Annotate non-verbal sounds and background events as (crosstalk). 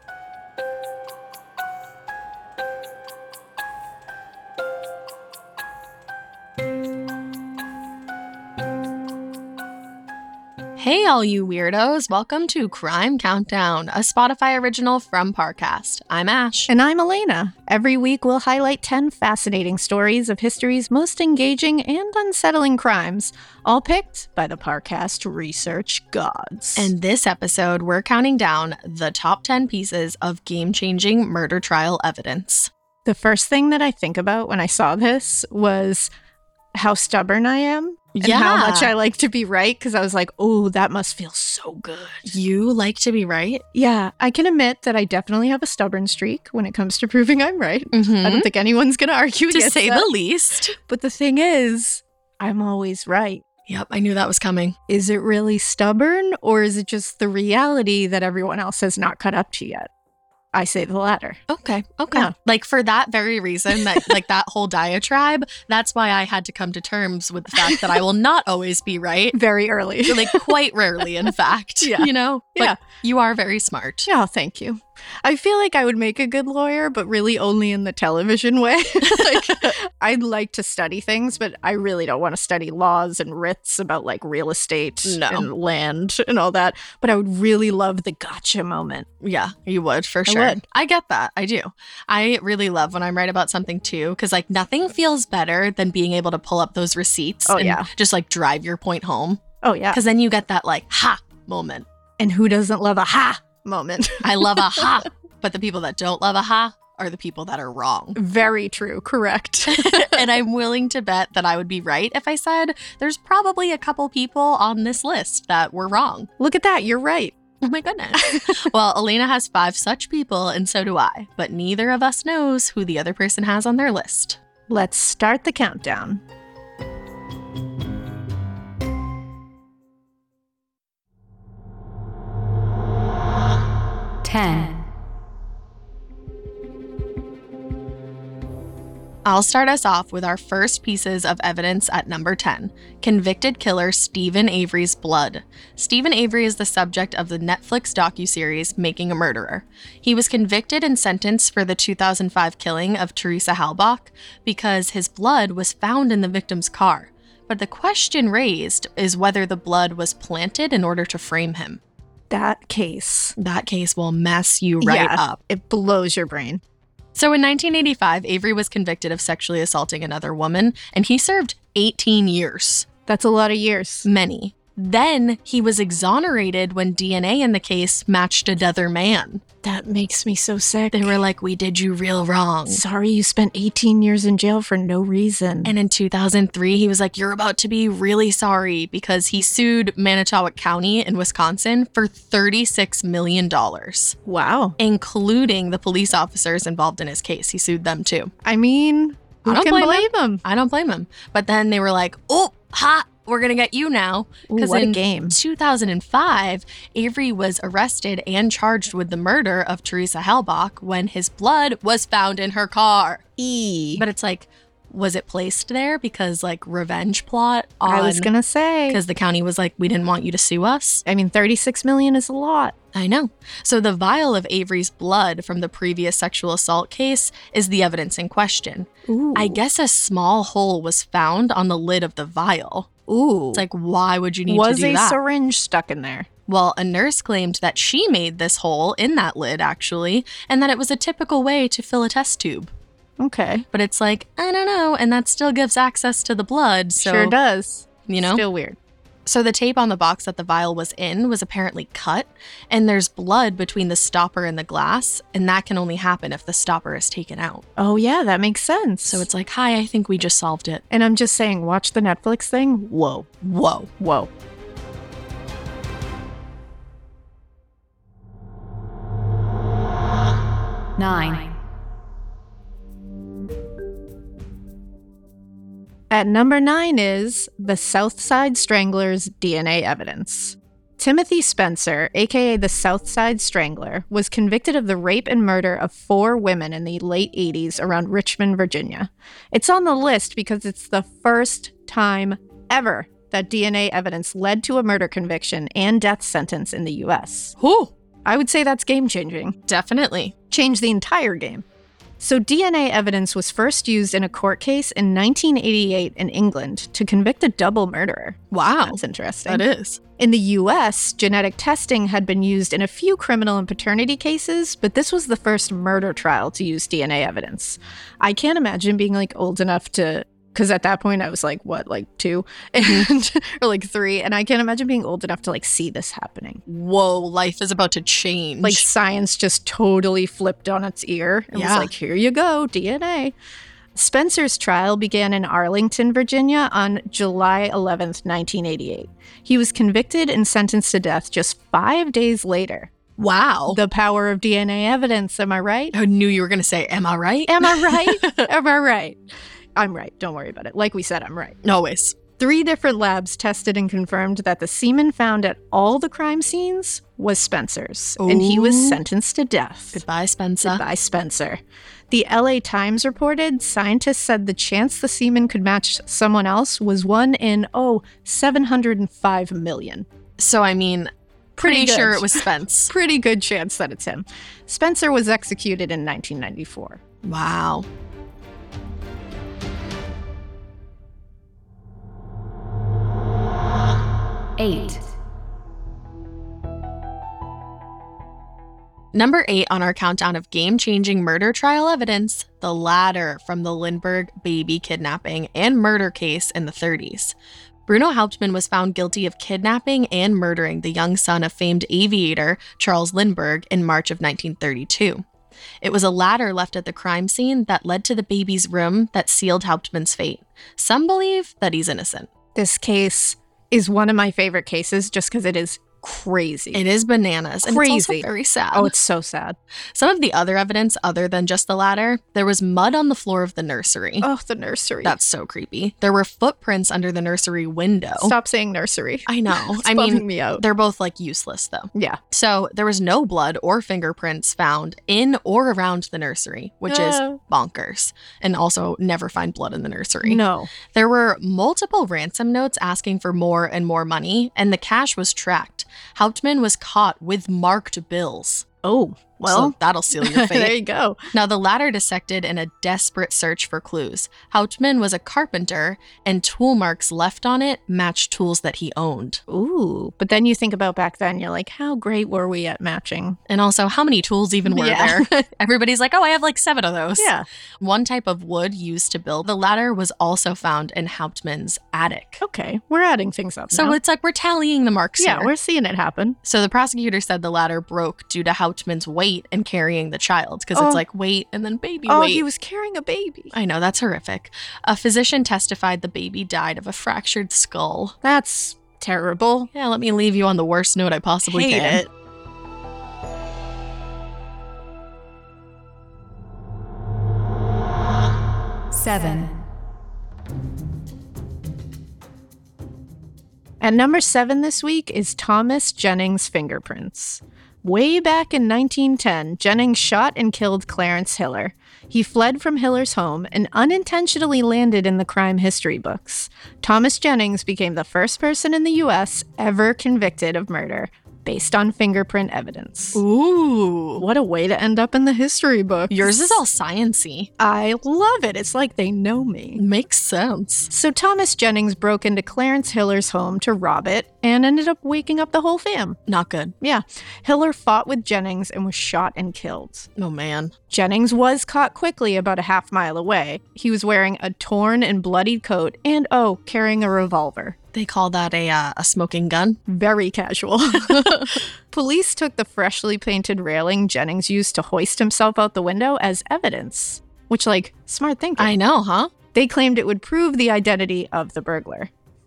Hey, all you weirdos, welcome to Crime Countdown, a Spotify original from Parcast. I'm Ash. And I'm Elena. Every week, we'll highlight 10 fascinating stories of history's most engaging and unsettling crimes, all picked by the Parcast research gods. In this episode, we're counting down the top 10 pieces of game changing murder trial evidence. the first thing that I think about when I saw this was how stubborn I am. And how Yeah. much I like to be right because I was like, oh, that must feel so good. You like to be right? Yeah, I can admit that I definitely have a stubborn streak when it comes to proving I'm right. I (laughs) don't think anyone's going to argue Mm-hmm. To against say that. the least. But the thing is, I'm always right. Yep, I knew that was coming. Is it really stubborn or is it just the reality that everyone else has not caught up to yet? I say the latter. Okay, okay. Yeah. Like for that very reason, that (laughs) like that whole diatribe, that's why I had to come to terms with the fact that I will not always be (laughs) right. Very early. (laughs) Like quite rarely, in fact. Yeah. You know? But Yeah. you are very smart. Oh, thank you. I feel like I would make a good lawyer, but really only in the television way. (laughs) like, I'd like to study things, but I really don't want to study laws and writs about like real estate No. and land and all that. But I would really love the gotcha moment. Yeah, you would for sure. would. I get that. I do. I really love when I'm right about something too, because like nothing feels better than being able to pull up those receipts Oh, and yeah. just like drive your point home. Oh, yeah. Because then you get that like ha moment. And who doesn't love a ha moment? (laughs) I love a (laughs) ha, but the people that don't love a ha are the people that are wrong. Very true. Correct. and I'm willing to bet that I would be right if I said there's probably a couple people on this list that were wrong. Look at that. You're right. Oh my goodness. (laughs) well, Elena has five such people, and so do I, but neither of us knows who the other person has on their list. Let's start the countdown. Ten. I'll start us off with our first pieces of evidence at number 10 convicted killer Stephen Avery's blood. Stephen Avery is the subject of the Netflix docuseries Making a Murderer. He was convicted and sentenced for the 2005 killing of Teresa Halbach because his blood was found in the victim's car. But the question raised is whether the blood was planted in order to frame him. That case. That case will mess you right Yeah, up. It blows your brain. So in 1985, Avery was convicted of sexually assaulting another woman, and he served 18 years. That's a lot of years. Many. Then he was exonerated when DNA in the case matched another man. That makes me so sick. They were like, We did you real wrong. Sorry you spent 18 years in jail for no reason. And in 2003, he was like, You're about to be really sorry because he sued Manitowoc County in Wisconsin for $36 million, wow. including the police officers involved in his case. He sued them too. I mean, who I don't can blame blame him? I don't blame him. But then they were like, oh, ha, we're going to get you now. Ooh, 'Cause what a in game. 2005, Avery was arrested and charged with the murder of Teresa Halbach when his blood was found in her car. E. But it's like, was it placed there because like revenge plot on I was going to say. because the county was like, we didn't want you to sue us. I mean, 36 million is a lot. I know. So the vial of Avery's blood from the previous sexual assault case is the evidence in question. Ooh. I guess a small hole was found on the lid of the vial. Ooh. It's like, why would you need was to do a that? syringe stuck in there? well, a nurse claimed that she made this hole in that lid, actually, and that it was a typical way to fill a test tube. Okay. But it's like, I don't know, and that still gives access to the blood, so, sure does. you know? Still weird. So the tape on the box that the vial was in was apparently cut, and there's blood between the stopper and the glass, and that can only happen if the stopper is taken out. Oh, yeah, that makes sense. So it's like, hi, I think we just solved it. and I'm just saying, watch the Netflix thing. Whoa, Whoa. whoa. Nine. At number nine is the Southside Strangler's DNA evidence. Timothy Spencer, aka the Southside Strangler, was convicted of the rape and murder of four women in the late 80s around Richmond, Virginia. It's on the list because it's the first time ever that DNA evidence led to a murder conviction and death sentence in the US. Whew. I would say that's game changing Definitely. change the entire game. So, DNA evidence was first used in a court case in 1988 in England to convict a double murderer. Wow. That's interesting. That is. In the US, genetic testing had been used in a few criminal and paternity cases, but this was the first murder trial to use DNA evidence. I can't imagine being like old enough to because at that point I was like what like 2 and (laughs) or like 3 and I can't imagine being old enough to like see this happening Whoa, life is about to change. like science just totally flipped on its ear and Yeah. was like, here you go, DNA. Spencer's trial began in Arlington, Virginia on July 11th, 1988. He was convicted and sentenced to death just five days later. wow. The power of DNA evidence, am I right? I knew you were going to say, am I right? Am I right? am I right? I'm right. Don't worry about it. Like we said, I'm right. Always. Three different labs tested and confirmed that the semen found at all the crime scenes was Spencer's, and he was Ooh. sentenced to death. Goodbye, Spencer. by Spencer. The LA Times reported scientists said the chance the semen could match someone else was one in, oh, 705 million. So, I mean, pretty, Pretty good. sure it was Spence. Pretty good chance that it's him. Spencer was executed in 1994. wow. Eight. Number eight on our countdown of game changing murder trial evidence, the latter from the Lindbergh baby kidnapping and murder case in the 30s. Bruno Hauptmann was found guilty of kidnapping and murdering the young son of famed aviator Charles Lindbergh in March of 1932. It was a ladder left at the crime scene that led to the baby's room that sealed Hauptmann's fate. Some believe that he's innocent. This case is one of my favorite cases just because it is crazy. It is bananas and it's also Crazy. very sad. oh, it's so sad. Some of the other evidence, other than just the ladder, there was mud on the floor of the nursery. Oh, the nursery. That's so creepy. There were footprints under the nursery window. Stop saying nursery. I (laughs) know. It's I bumming mean, me out. they're both like useless though. Yeah. So there was no blood or fingerprints found in or around the nursery, which Ah. is bonkers. And also, never find blood in the nursery. No. There were multiple ransom notes asking for more and more money, and the cash was tracked. Hauptmann was caught with marked bills. Oh, well, so that'll (laughs) seal your fate. there you go. Now, the latter dissected in a desperate search for clues. Houtman was a carpenter, and tool marks left on it matched tools that he owned. Ooh, but then you think about back then, you're like, how great were we at matching? And also, how many tools even were Yeah. there? (laughs) Everybody's like, oh, I have like seven of those. Yeah. One type of wood used to build the ladder was also found in Hauptmann's attic. Okay. We're adding things up. So now. it's like we're tallying the marks Oh, yeah, here. we're seeing it happen. So the prosecutor said the ladder broke due to Hauptmann's weight and carrying the child because Oh. it's like weight and then baby oh, weight. he was carrying a baby. I know, that's horrific. A physician testified the baby died of a fractured skull. That's terrible. Yeah, let me leave you on the worst note I possibly Hate can. it. Seven. At number seven this week is Thomas Jennings' fingerprints. Way back in 1910, Jennings shot and killed Clarence Hiller. He fled from Hiller's home and unintentionally landed in the crime history books. Thomas Jennings became the first person in the U.S. ever convicted of murder based on fingerprint evidence. Ooh. What a way to end up in the history book. Yours is all sciency. I love it. It's like they know me. Makes sense. So Thomas Jennings broke into Clarence Hiller's home to rob it and ended up waking up the whole fam. Not good. Yeah. Hiller fought with Jennings and was shot and killed. Oh man. Jennings was caught quickly about a half mile away. He was wearing a torn and bloodied coat and, oh, carrying a revolver. They call that a uh, a smoking gun. Very casual. (laughs) Police took the freshly painted railing Jennings used to hoist himself out the window as evidence, which, like, smart thinking. I know, huh? They claimed it would prove the identity of the burglar.